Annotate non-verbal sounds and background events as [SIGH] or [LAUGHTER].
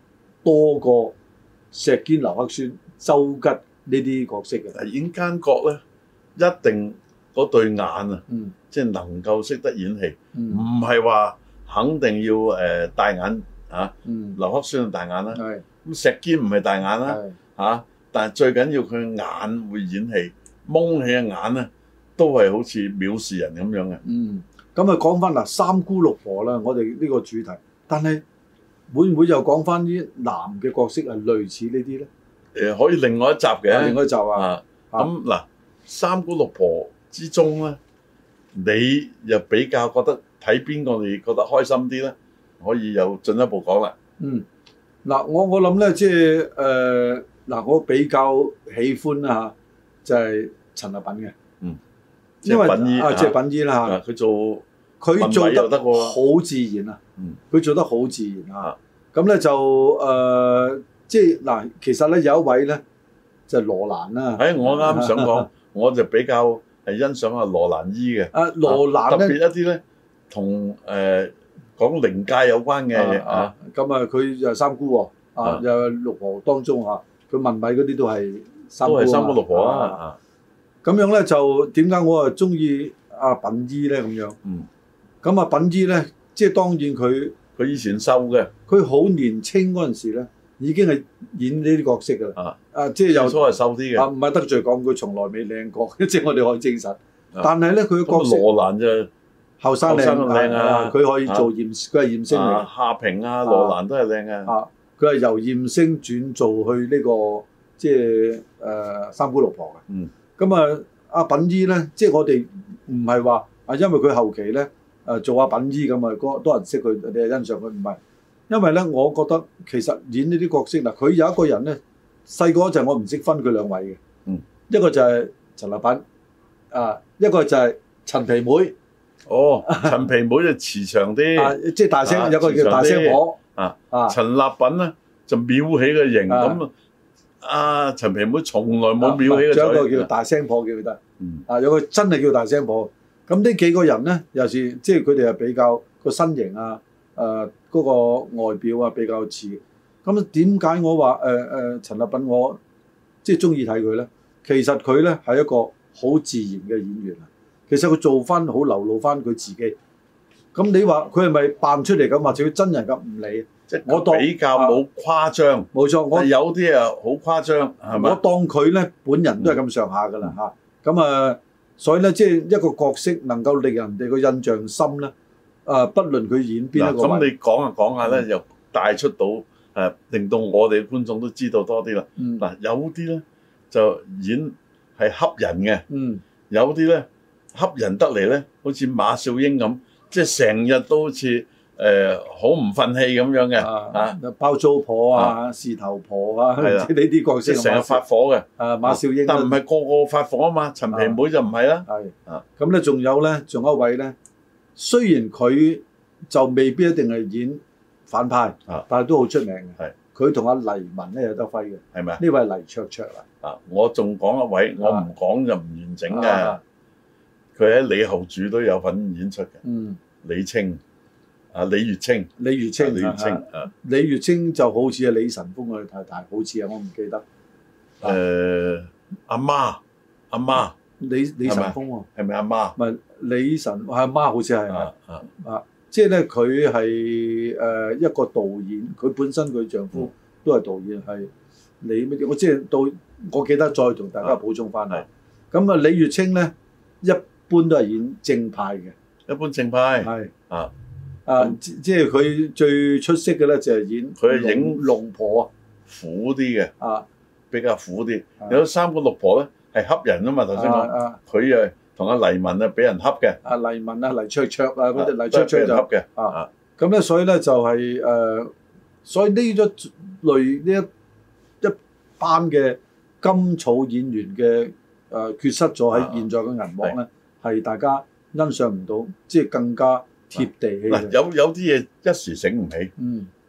多過石堅、劉克宣、周吉呢啲角色嘅。嗱演奸角咧，一定嗰對眼啊，嗯即係能夠識得演戲，嗯唔係話肯定要誒大眼啊。嗯，劉克宣係大眼啦，係咁石堅唔係大眼啦。係嚇、但係最緊要佢眼會演戲，蒙起嘅眼咧都係好似藐視人咁樣嘅。嗯，咁啊講翻嗱三姑六婆啦，我哋呢個主題，但係會唔會又講翻啲男嘅角色係類似呢啲咧？誒、可以另外一集嘅，另外一集啊，啊，咁嗱、三姑六婆之中咧，你又比較覺得睇邊個你覺得開心啲咧？可以有進一步講啦。嗯，嗱我我諗咧，即係誒嗱，我比較喜歡啦嚇，就係陳立品嘅，嗯，因為謝品衣啊，啊謝品衣啦嚇啊，，佢做佢品做味又得得喎好自然啊嗯！佢做得好自然啊啊！咁咧就誒、呃即係嗱，其實咧有一位咧就係羅蘭啊啦。喺、哎我啱想 [LAUGHS] 講，我就比較係欣賞阿羅蘭姨嘅，啊，羅特蘭別咧一啲咧同誒講靈界有關嘅嘢啊啊，咁啊佢又係三姑喎，啊啊又係六婆當中啊，佢問米嗰啲都係三姑都啊係嘛三姑六婆啦。。啊咁樣咧就點解我啊中意阿品姨咧咁樣？嗯，咁啊品姨咧，即係當然佢佢以前收嘅，佢好年青嗰陣時咧，已經係演呢啲角色㗎啦啊。啊，即係最又初係收啲啊嘅。唔係得罪講，佢從來未靚過， [LAUGHS] 即係我哋可以證實。啊但係咧，佢嘅角咁色羅蘭就後生後生靚都靚啊啊，佢可以做艷，佢係艷星嚟嘅啊。夏萍啊、羅蘭都係靚嘅。啊，佢係由艷星轉做去呢、個即係誒、呃三姑六婆嘅。嗯。咁啊，阿品姨咧，即係我哋唔係話啊，因為佢後期咧誒、呃做阿品姨咁啊，多多人識佢，你係欣賞佢，唔係。因為咧，我覺得其實演呢啲角色嗱，佢有一個人咧，細個嗰陣我唔識分佢兩位嘅，嗯，一個就係陳立品，啊，一個就係陳皮妹， [LAUGHS] 哦，陳皮妹就慈祥啊啲，，即係大聲，啊有個叫大聲婆，啊啊，陳立品咧就秒起個型啊咁。啊，陳皮妹從來冇秒起仲個有一個叫嘴。啊大聲婆，記唔記得？嗯啊，有個真係叫大聲婆。咁呢幾個人咧，又是即係佢哋係比較個身形啊，誒、嗰、個外表啊比較似。咁點解我話誒誒陳立品我即係中意睇佢咧？其實佢咧係一個好自然嘅演員啊。其實佢做翻好流露翻佢自己。咁你話佢係咪扮出嚟咁，或者佢真人咁唔理？即係我當比較冇誇張，冇錯，我但有啲啊好誇張，係我咪？當佢咧本人都係咁上下噶啦嚇。咁啊，所以咧即係一個角色能夠令人哋個印象深咧，啊，不論佢演邊嗱，一個咁位，嗯你講下講下咧，又帶出到誒，令到我哋觀眾都知道多啲啦。嗯嗱，有啲咧就演係恰人嘅，嗯有啲咧恰人得嚟咧，好似馬少英咁，即係成日都好似誒好唔憤氣咁樣嘅，啊啊，包租婆啊、事頭婆啊，係啦即係呢啲角即色係成日發火嘅。啊馬少英但啦唔係個個發火啊嘛，陳皮妹就唔係啦。係啊咁咧，仲有咧，仲有一位咧，雖然佢就未必一定係演反派啊，但係都好出名嘅。係佢同阿黎文咧有得揮嘅，係咪啊？呢位係黎卓卓啊，啊，我仲講一位，我唔講就唔完整嘅啊。佢喺李後主都有份演出嘅，嗯，李清啊，李月清，李月清，李月清啊啊。李月清就好似係李晨風嘅太太，好似啊，我唔記得。啊誒阿媽，阿媽李李晨風喎，唔係咪阿媽？係李晨，阿媽好似係啊，啊啊即係咧佢係誒一個導演，佢本身佢丈嗯夫都係導演，係李乜嘢？我即係到我記得再同大家補充翻嗯係嚟。咁啊，李月清咧一般都係演正派嘅，一般正派係啊，啊，即即係佢最出色嘅咧就係演佢係影龍龍婆苦啲嘅，啊，比較苦啲啊。有三個六婆咧係恰人啊嘛，頭先啊講啊佢誒同阿黎文啊俾人恰嘅，啊黎文啊黎卓卓啊嗰啲啊黎卓都係俾卓人就恰。嘅。啊啊，咁咧，所以咧就係、呃所以呢一類呢一一班嘅甘草演員嘅誒、呃、缺失咗喺啊現在嘅銀幕咧，係、大家欣賞唔到，即係更加貼地氣嗱嘅。有有啲嘢一時醒唔起。嗯，